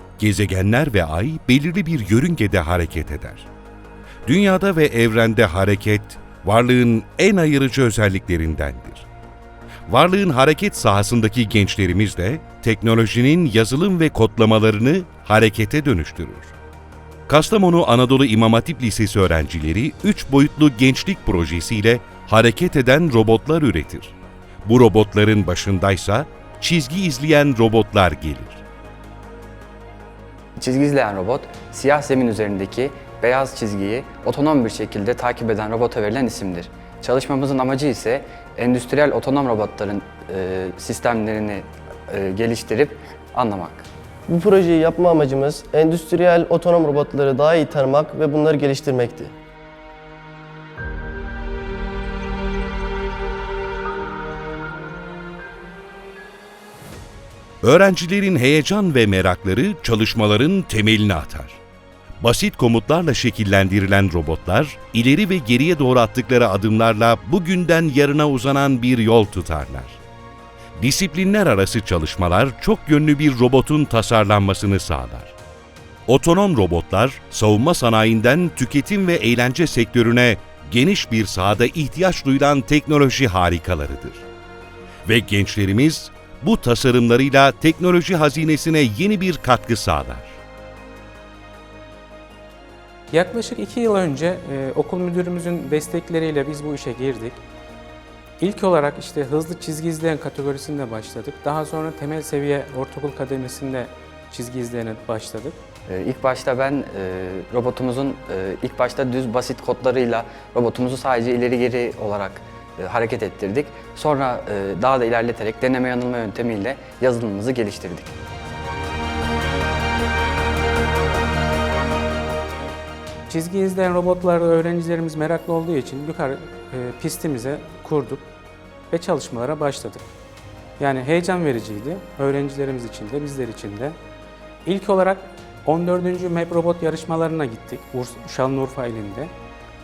Gezegenler ve ay belirli bir yörüngede hareket eder. Dünyada ve evrende hareket, varlığın en ayırıcı özelliklerindendir. Varlığın hareket sahasındaki gençlerimiz de teknolojinin yazılım ve kodlamalarını harekete dönüştürür. Kastamonu Anadolu İmam Hatip Lisesi öğrencileri 3 boyutlu gençlik projesiyle hareket eden robotlar üretir. Bu robotların başındaysa çizgi izleyen robotlar gelir. Çizgi izleyen robot, siyah zemin üzerindeki beyaz çizgiyi otonom bir şekilde takip eden robota verilen isimdir. Çalışmamızın amacı ise endüstriyel otonom robotların e, sistemlerini e, geliştirip anlamak. Bu projeyi yapma amacımız endüstriyel otonom robotları daha iyi tanımak ve bunları geliştirmekti. Öğrencilerin heyecan ve merakları çalışmaların temelini atar. Basit komutlarla şekillendirilen robotlar, ileri ve geriye doğru attıkları adımlarla bugünden yarına uzanan bir yol tutarlar. Disiplinler arası çalışmalar çok yönlü bir robotun tasarlanmasını sağlar. Otonom robotlar, savunma sanayinden tüketim ve eğlence sektörüne geniş bir sahada ihtiyaç duyulan teknoloji harikalarıdır. Ve gençlerimiz bu tasarımlarıyla teknoloji hazinesine yeni bir katkı sağlar. Yaklaşık iki yıl önce e, okul müdürümüzün destekleriyle biz bu işe girdik. İlk olarak işte hızlı çizgi izleyen kategorisinde başladık. Daha sonra temel seviye ortaokul kademesinde çizgi izleyene başladık. E, İlk başta ben e, robotumuzun e, ilk başta düz basit kodlarıyla robotumuzu sadece ileri geri olarak e, hareket ettirdik. Sonra e, daha da ilerleterek deneme yanılma yöntemiyle yazılımımızı geliştirdik. Çizgi izleyen robotlarda öğrencilerimiz meraklı olduğu için yukarı e, pistimize kurduk ve çalışmalara başladık. Yani heyecan vericiydi. Öğrencilerimiz için de bizler için de. İlk olarak 14. MEP robot yarışmalarına gittik Şanlıurfa ilinde.